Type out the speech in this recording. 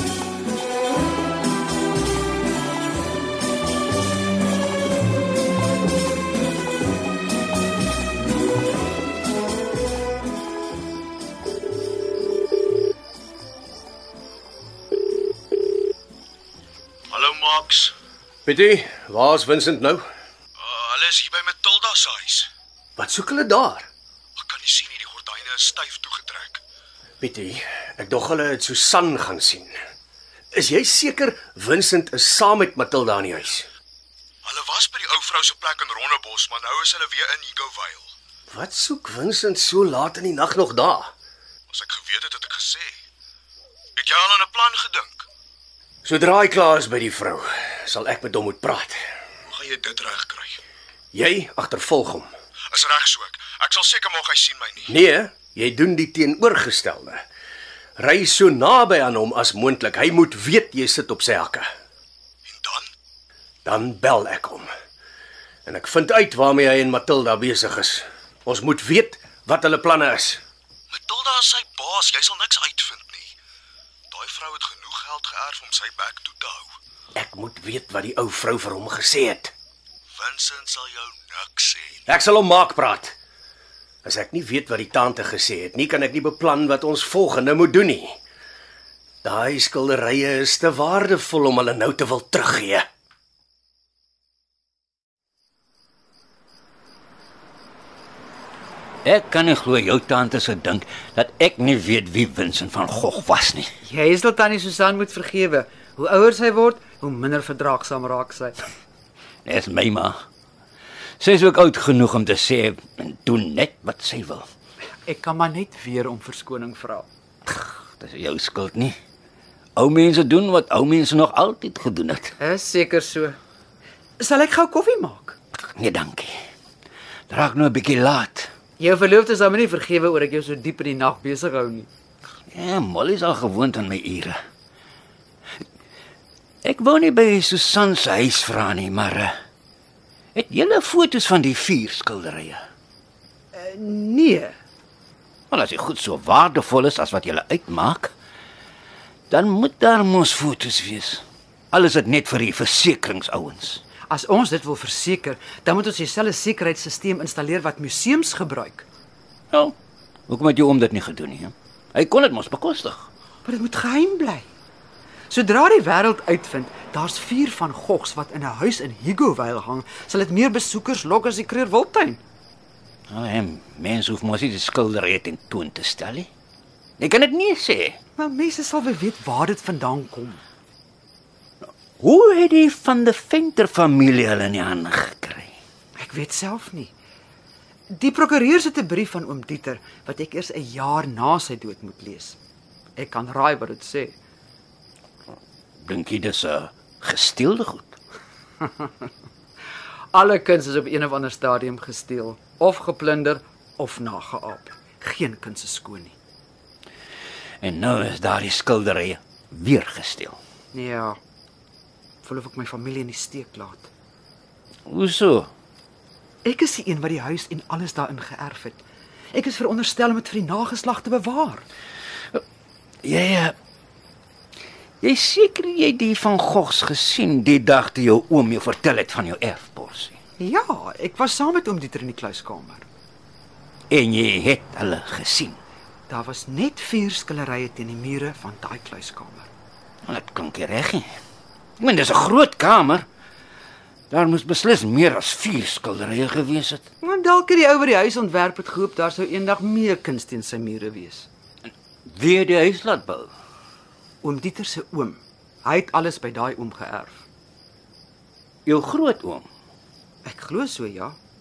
Hallo Max. Pietie, waar's Vincent nou? Uh, hulle is hier by Matilda se huis. Wat soek hulle daar? Ek kan nie sien hierdie gordyne is styf toegetrek. Pietie, ek dog hulle het Susan gaan sien. Is jy seker Vincent is saam met Matilda in die huis? Hulle was by die ou vrou se plek in Rondebos, maar nou is hulle weer in Hugo Vale. Wat soek Vincent so laat in die nag nog daar? As ek geweet het, het ek gesê. Het jy al aan 'n plan gedink? Sodra hy klaar is by die vrou, sal ek met hom moet praat. Hoe gaan jy dit regkry? Jy agtervolg hom. Is reg so ek. Ek sal seker maak hy sien my nie. Nee, jy doen die teenoorgestelde. Ry so naby aan hom as moontlik. Hy moet weet jy sit op sy hakke. En dan? Dan bel ek hom. En ek vind uit waarmee hy en Matilda besig is. Ons moet weet wat hulle planne is. Matilda is sy baas, jy sal niks uitvind nie. Daai vrou het genoeg geld geërf om sy bek toe te hou. Ek moet weet wat die ou vrou vir hom gesê het. Vincent sal jou niks sê nie. Ek sal hom maak praat. As ek nie weet wat die tante gesê het nie, kan ek nie beplan wat ons volgende moet doen nie. Daai skilderye is te waardevol om hulle nou te wil teruggee. Ek kan nie glo jou tante se dink dat ek nie weet wie Vincent van Gogh was nie. Jy sal tannie Susan moet vergewe. Hoe ouer sy word, hoe minder verdraagsaam raak sy. Dis my ma. Sy is ook oud genoeg om te sê en doen net wat sy wil. Ek kan maar net weer om verskoning vra. Dis jou skuld nie. Ou mense doen wat ou mense nog altyd gedoen het. Is seker so. Sal ek gou koffie maak? Nee, dankie. Dit raak nou 'n bietjie laat. Jou verloofde sal my nie vergewe oor ek jou so diep in die nag besig hou nie. Ja, Molly is al gewoond aan my ure. Ek wou nie by Susan se huis vra nie, maar eh, het julle foto's van die vier skilderye? Nee, Wel as dit goed so waardevol is as wat jy uitmaak, dan moet daar mos fotos wees. Al is dit net vir die versekeringsouens. as ons dit wil verseker, dan moet ons dieselfde sekuriteitstelsel installeer wat museums gebruik. Ja. Hoekom het jou oom dit nie gedoen nie? hè? Hy kon dit mos bekostig. Maar dit moet geheim bly. Sodra die wêreld uitvind daar's vier van Gogs wat in 'n huis in Hugovale hang, sal dit meer besoekers lok as die Kreurwoudtuin. Nou, en mense hoef mos nie die skilderye teen toon te stel nie. Jy kan dit nie sê. Maar mense sal wel weet waar dit vandaan kom. Hoe het die van die Venter familie hulle in die hande gekry? Ek weet self nie. Die prokureur het 'n brief van oom Dieter wat ek eers 'n jaar na sy dood moet lees. Ek kan raai wat dit sê. Dink jy dis 'n gesteelde goed? Alle kuns is op een of ander stadium gesteel, of geplunder of nageaap. Geen kuns is skoon nie. En nou is daardie skilderye weer gesteel. Ja. Voel of ek my familie in die steek laat. Hoeso? Ek is die een wat die huis en alles daarin geërf het. Ek is veronderstel om dit vir die nageslag te bewaar. Jy eh, jy is seker jy het die van Gogs gesien die dag toe jou oom jou vertel het van jou erfporsie. Ja, ek was saam met oom Dieter in die kluiskamer. En jy het hulle gesien. Daar was net vier skilderye teen die mure van daai kluiskamer. Maar dit klink nie reg nie. Ek meen dis 'n groot kamer. Daar moes beslis meer as 4 skilderye gewees het. Maar dalk het die ou wat die huis ontwerp het gehoop daar sou eendag meer kuns teen sy mure wees. Weer die huis laat bou. Oom Dieter se oom, hy het alles by daai oom geërf. Jou grootoom. Ek glo so ja.